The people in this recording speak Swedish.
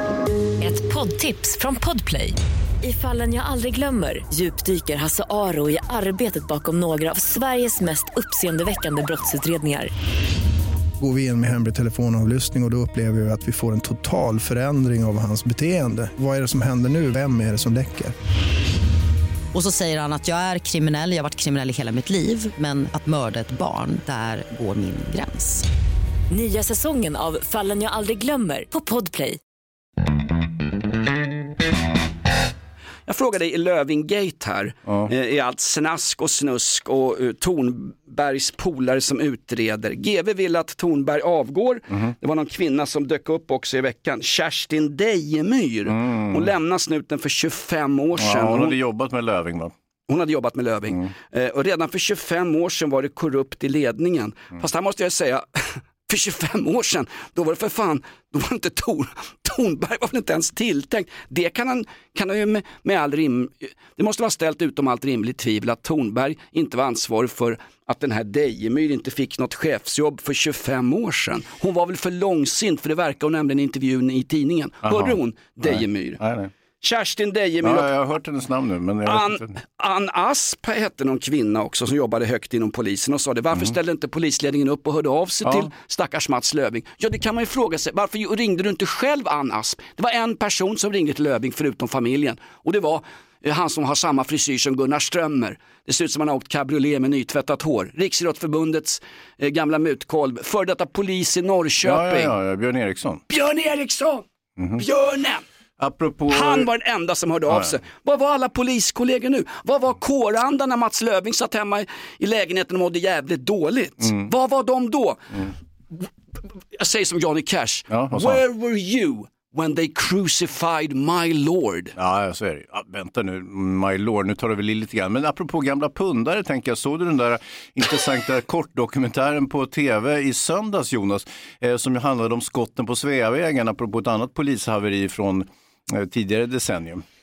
Ett poddtips från Podplay. I fallen jag aldrig glömmer djupdyker Hasse Aro i arbetet bakom några av Sveriges mest uppseendeväckande brottsutredningar. Går vi in med hemlig telefonavlyssning och, och då upplever vi att vi får en total förändring av hans beteende. Vad är det som händer nu? Vem är det som läcker? Och så säger han att jag är kriminell, jag har varit kriminell i hela mitt liv men att mörda ett barn, där går min gräns. Nya säsongen av Fallen jag aldrig glömmer på Podplay. Jag frågar dig i Lövingate här, eh, i allt snask och snusk och uh, Tornbergs polare som utreder. GV vill att Tornberg avgår. Det var någon kvinna som dök upp också i veckan, Kerstin Dejemyr. Hon lämnade snuten för 25 år sedan. Ja, hon Hon- hade jobbat med Löving va? hon hade jobbat med Löving. Eh, och redan för 25 år sedan var det korrupt i ledningen. Fast här måste jag säga, för 25 år sedan, då var det för fan, då var inte Tor, Tornberg var väl inte ens tilltänkt. Det kan han, kan han ju med, med all rim, det måste vara ställt utom allt rimligt tvivel att Tornberg inte var ansvarig för att den här Dejemyr inte fick något chefsjobb för 25 år sedan. Hon var väl för långsint, för det verkar hon nämligen i intervjun i tidningen. Jaha. Hörde hon Dejemyr? Nej, nej. Kerstin Dejemyr Ja, jag har hört hennes namn nu men Ann. Ann Asp hette någon kvinna också som jobbade högt inom polisen och sa det. Varför ställde inte polisledningen upp och hörde av sig Mm. Ja. till stackars Mats Löving? Ja det kan man ju fråga sig. Varför ringde du inte själv Ann Asp? Det var en person som ringde till Löving förutom familjen och det var eh, han som har samma frisyr som Gunnar Strömmer. Det ser ut som han har åkt cabriolet med nytvättat hår. Riksidrottsförbundets eh, gamla mutkolv, före detta polis i Norrköping. Ja, ja, ja, Björn Eriksson. Björn Eriksson! Mhm. Björnen! Apropå... Han var den enda som hörde Ja, av ja. sig. Vad var alla poliskollegor nu? Vad var kårandan när Mats Löfving satt hemma i, lägenheten och mådde jävligt dåligt? Mm. Vad var de då? Jag säger som Johnny Cash. han? Where were you when they crucified my lord? Ja, så är det. Ja, vänta nu, my lord, nu tar det väl i lite grann. Men apropå gamla pundare, tänker jag, såg du den där intressanta kortdokumentären på tv i söndags, Jonas, eh, som handlade om skotten på Sveavägen, apropå ett annat polishaveri från tidigare decennium?